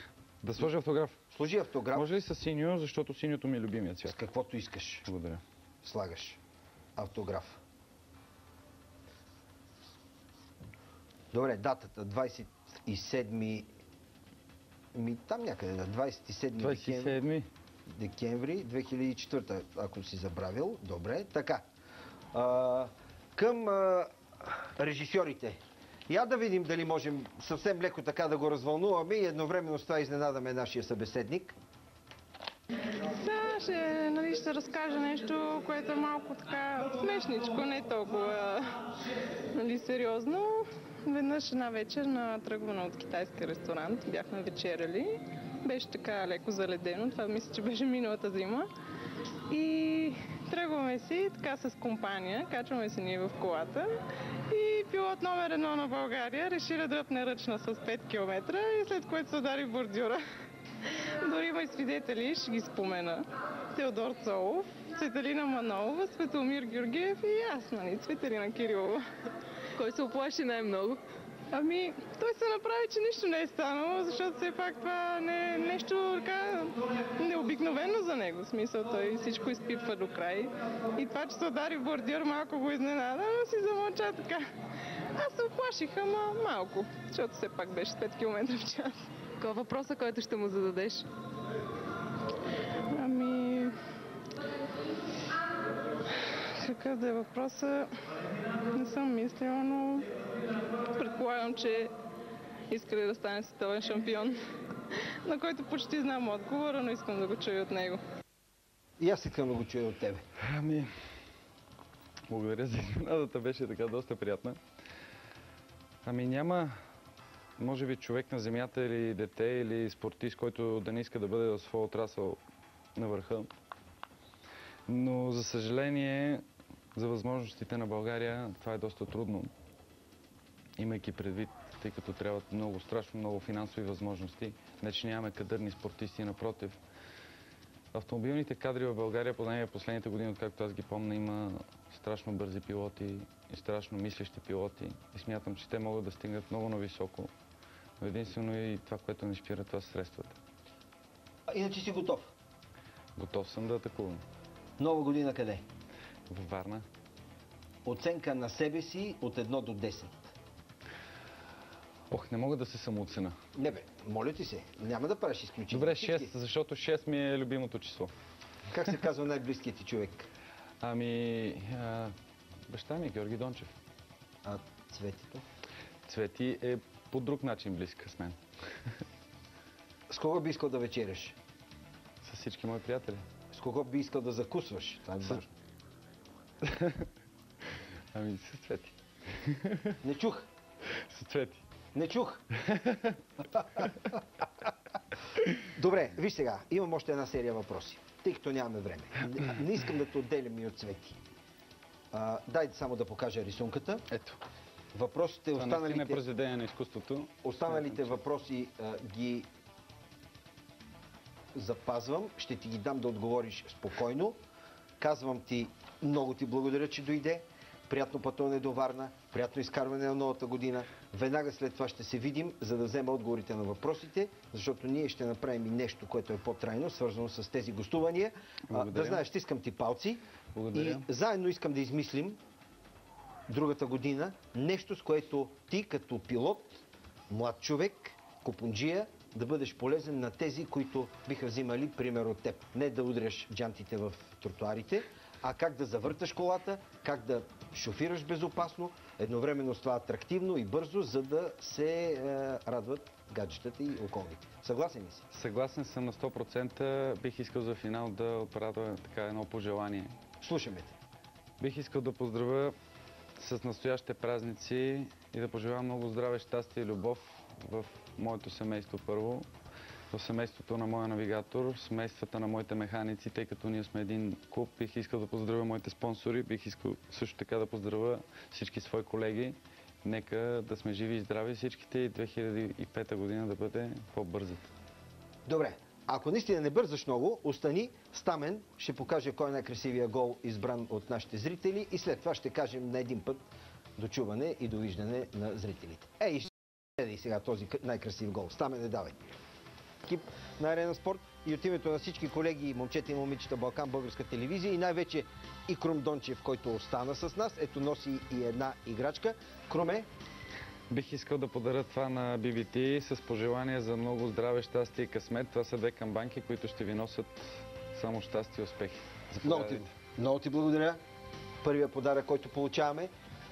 Да сложа автограф. Служи автограф Може ли с синьо, защото синьото ми е любимия с цвят? каквото искаш. Благодаря. Слагаш автограф. Добре, датата 27 ми там някъде, да, 27 декември, 27 декември 2004, ако си забравил. Добре, така. А, към а, режисьорите. Я да видим дали можем съвсем леко така да го развълнуваме и едновременно с това изненадаме нашия събеседник. Ще, нали, ще разкажа нещо, което е малко така смешничко, не толкова нали, сериозно. Веднъж една вечер на тръгване от китайски ресторант бяхме вечеряли. Беше така леко заледено, това мисля, че беше миналата зима. И тръгваме си така с компания, качваме се ние в колата и пилот номер едно на България реши да дръпне ръчна с 5 км и след което се удари бордюра. Дори има и свидетели, ще ги спомена. Теодор Цолов, Цветелина Манолова, Светомир Георгиев и аз, нали, Цветелина Кирилова. Кой се оплаши най-много? Ами, той се направи, че нищо не е станало, защото все пак това не е нещо така необикновено за него. В смисъл, той всичко изпипва до край. И това, че се удари в бордюр, малко го изненада, но си замълча така. Аз се оплаших, ама малко, защото все пак беше с 5 км в час. Кой е въпроса, който ще му зададеш? Ами... Какъв да е въпроса? Не съм мислила, но предполагам, че иска да стане световен шампион, на който почти знам отговора, но искам да го чуя от него. И аз искам да го чуя от тебе. Ами, благодаря за изненадата, беше така доста приятна. Ами няма, може би, човек на земята или дете или спортист, който да не иска да бъде в своя отрасъл на върха. Но, за съжаление, за възможностите на България това е доста трудно. Имайки предвид, тъй като трябват много, страшно много финансови възможности. Не, че нямаме кадърни спортисти, напротив. Автомобилните кадри в България, поне последните години, откакто аз ги помня, има страшно бързи пилоти и страшно мислещи пилоти. И смятам, че те могат да стигнат много нависоко. Но единствено и това, което ни спира, това са средствата. А, Иначе си готов. Готов съм да атакувам. Нова година къде? Във Варна. Оценка на себе си от 1 до 10. Ох, не мога да се самооцена. Не бе, моля ти се, няма да правиш изключение. Добре, Всички. 6, защото 6 ми е любимото число. Как се казва най-близкият ти човек? Ами, а, баща ми е Георги Дончев. А цветето? Цвети е по друг начин близка с мен. С кого би искал да вечеряш? С всички мои приятели. С кого би искал да закусваш? Това е важно. Ами, с Цвети. Не чух. С Цвети. Не чух. Добре, виж сега, имам още една серия въпроси, тъй като нямаме време. Не, не искам да те отделям и от цвети. А, дайте само да покажа рисунката. Ето. Въпросите, Това останалите, произведение на изкуството. останалите въпроси а, ги запазвам. Ще ти ги дам да отговориш спокойно. Казвам ти, много ти благодаря, че дойде. Приятно пътуване до Варна, приятно изкарване на новата година. Веднага след това ще се видим, за да взема отговорите на въпросите, защото ние ще направим и нещо, което е по-трайно, свързано с тези гостувания. Благодаря. да знаеш, стискам ти палци. Благодаря. И заедно искам да измислим другата година нещо, с което ти като пилот, млад човек, купунджия, да бъдеш полезен на тези, които биха взимали пример от теб. Не да удряш джантите в тротуарите, а как да завърташ колата, как да шофираш безопасно, едновременно с това атрактивно и бързо, за да се е, радват гаджетата и околните. Съгласен ли си? Съгласен съм на 100%. Бих искал за финал да отправя така едно пожелание. Слушаме те. Бих искал да поздравя с настоящите празници и да пожелая много здраве, щастие и любов в моето семейство първо, в семейството на моя навигатор, в семействата на моите механици, тъй като ние сме един клуб. Бих искал да поздравя моите спонсори, бих искал също така да поздравя всички свои колеги. Нека да сме живи и здрави всичките и 2005 година да бъде по-бързата. Добре. Ако наистина не бързаш много, остани. Стамен ще покаже кой е най-красивия гол избран от нашите зрители и след това ще кажем на един път дочуване и довиждане на зрителите. Ей, гледай сега този най-красив гол. Стамен, не давай. Екип на Арена Спорт и от името на всички колеги, момчета и момичета Балкан, българска телевизия и най-вече и Крум Дончев, който остана с нас. Ето носи и една играчка. Круме, Бих искал да подаря това на BBT с пожелание за много здраве, щастие и късмет. Това са две камбанки, които ще ви носят само щастие и успехи. Много ти, много ти благодаря. Първия подарък, който получаваме.